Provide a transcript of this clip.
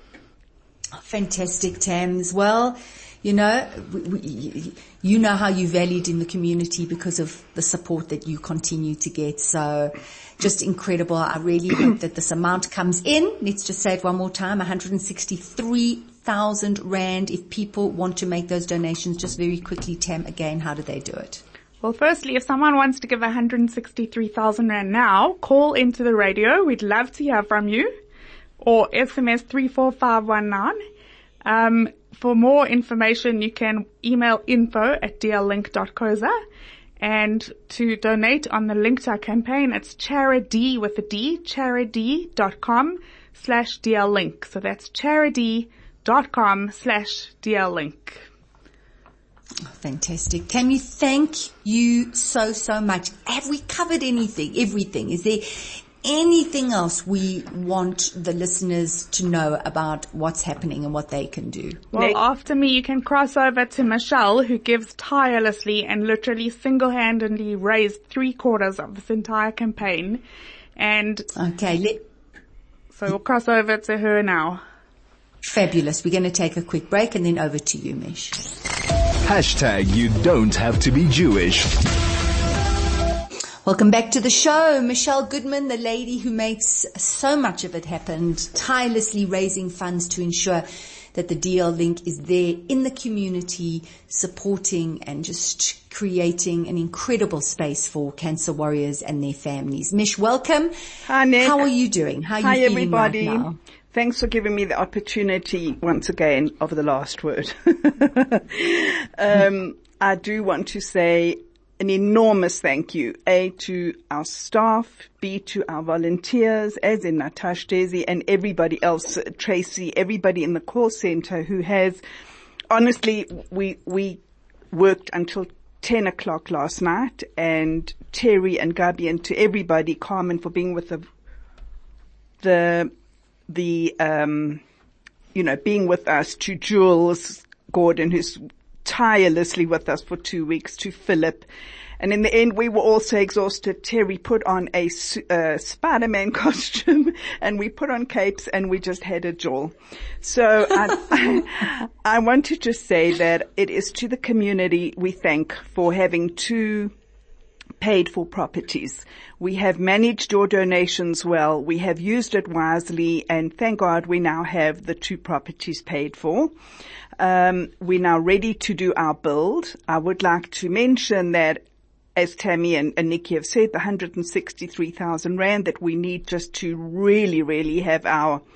Fantastic, Tams. Well, you know, we, you know how you're valued in the community because of the support that you continue to get. So just incredible. I really hope that this amount comes in. Let's just say it one more time, 163,000 Rand. If people want to make those donations, just very quickly, Tam, again, how do they do it? Well, firstly, if someone wants to give 163,000 Rand now, call into the radio. We'd love to hear from you. Or SMS 34519. Um, for more information, you can email info at dllink.coza. And to donate on the link to our campaign, it's Charidy with a D, charidy.com slash dllink. So that's charidy.com slash dllink. Fantastic. Tammy, thank you so, so much. Have we covered anything, everything? Is there anything else we want the listeners to know about what's happening and what they can do? Well, Nick. after me, you can cross over to Michelle, who gives tirelessly and literally single-handedly raised three quarters of this entire campaign. And Okay, let, so we'll cross over to her now. Fabulous. We're going to take a quick break and then over to you, Mish. Hashtag you don't have to be Jewish. Welcome back to the show. Michelle Goodman, the lady who makes so much of it happen, tirelessly raising funds to ensure that the DL link is there in the community, supporting and just creating an incredible space for cancer warriors and their families. Mish, welcome. Hi, Nick. How are you doing? How are you Hi, feeling everybody. right now? Thanks for giving me the opportunity once again of the last word. um, I do want to say an enormous thank you, A, to our staff, B, to our volunteers, as in Natasha Desi and everybody else, Tracy, everybody in the call center who has, honestly, we, we worked until 10 o'clock last night and Terry and Gabi and to everybody, Carmen for being with the, the, the, um, you know, being with us to Jules, Gordon, who's tirelessly with us for two weeks, to Philip. And in the end, we were all so exhausted. Terry put on a uh, Spider-Man costume and we put on capes and we just had a jaw. So I, I want to just say that it is to the community we thank for having two paid for properties. We have managed your donations well. We have used it wisely and thank God we now have the two properties paid for. Um, we're now ready to do our build. I would like to mention that as Tammy and, and Nikki have said, the 163,000 rand that we need just to really, really have our